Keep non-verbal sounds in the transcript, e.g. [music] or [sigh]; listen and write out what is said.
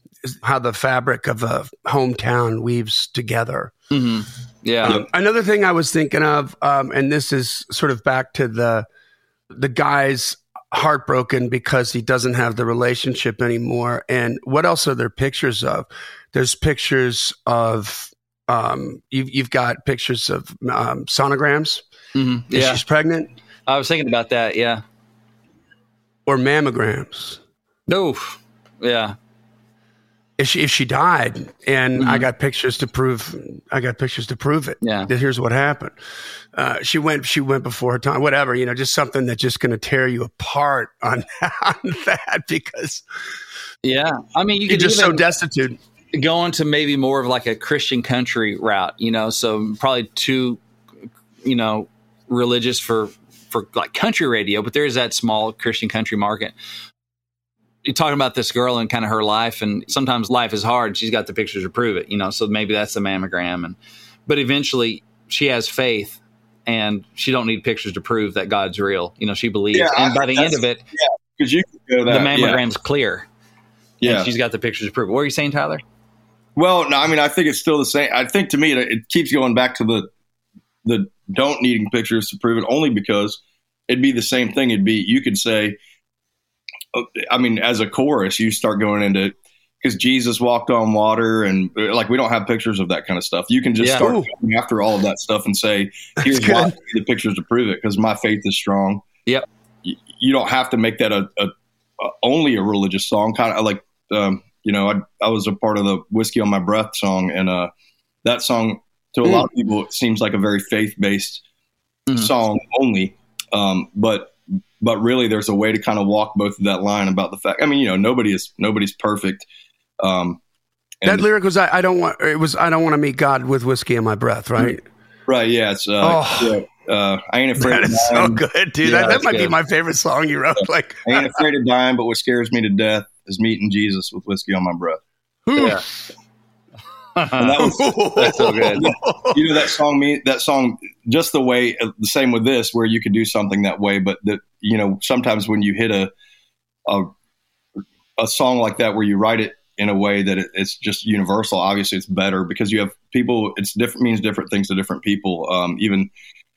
how the fabric of a hometown weaves together. Mm-hmm. Yeah. Um, another thing I was thinking of, um, and this is sort of back to the the guy's heartbroken because he doesn't have the relationship anymore. And what else are there pictures of? There's pictures of um, you've you've got pictures of um, sonograms. Mm-hmm. Yeah, she's pregnant. I was thinking about that. Yeah, or mammograms. No, yeah if she if she died and mm-hmm. I got pictures to prove I got pictures to prove it. Yeah. That here's what happened. Uh, she went she went before her time, whatever, you know, just something that's just gonna tear you apart on, [laughs] on that because Yeah. I mean you you're just so destitute. Go to maybe more of like a Christian country route, you know, so probably too you know, religious for for like country radio, but there is that small Christian country market you're talking about this girl and kind of her life, and sometimes life is hard. She's got the pictures to prove it, you know. So maybe that's the mammogram, and but eventually she has faith, and she don't need pictures to prove that God's real. You know, she believes, yeah, and by the end of it, yeah, because you the mammogram's yeah. clear. Yeah, she's got the pictures to prove. It. What are you saying, Tyler? Well, no, I mean, I think it's still the same. I think to me, it, it keeps going back to the the don't needing pictures to prove it, only because it'd be the same thing. It'd be you could say I mean, as a chorus, you start going into because Jesus walked on water, and like we don't have pictures of that kind of stuff. You can just yeah. start after all of that stuff and say, "Here's why the pictures to prove it," because my faith is strong. Yep. You, you don't have to make that a, a, a only a religious song. Kind of like, um, you know, I I was a part of the "Whiskey on My Breath" song, and uh, that song to a mm. lot of people it seems like a very faith based mm. song only. Um, but but really there's a way to kind of walk both of that line about the fact. I mean, you know, nobody is nobody's perfect. Um, that lyric was I, I, don't want it was I don't want to meet God with whiskey in my breath, right? Right. Yeah. It's uh, oh, yeah, uh, I ain't afraid. That is so good, dude. Yeah, that, that might good. be my favorite song you wrote. Like I ain't afraid of dying, but what scares me to death is meeting Jesus with whiskey on my breath. Yeah. And that was that's so good. [laughs] You know that song me that song just the way the same with this where you could do something that way, but that you know sometimes when you hit a a a song like that where you write it in a way that it, it's just universal, obviously it's better because you have people. It's different means different things to different people. Um, even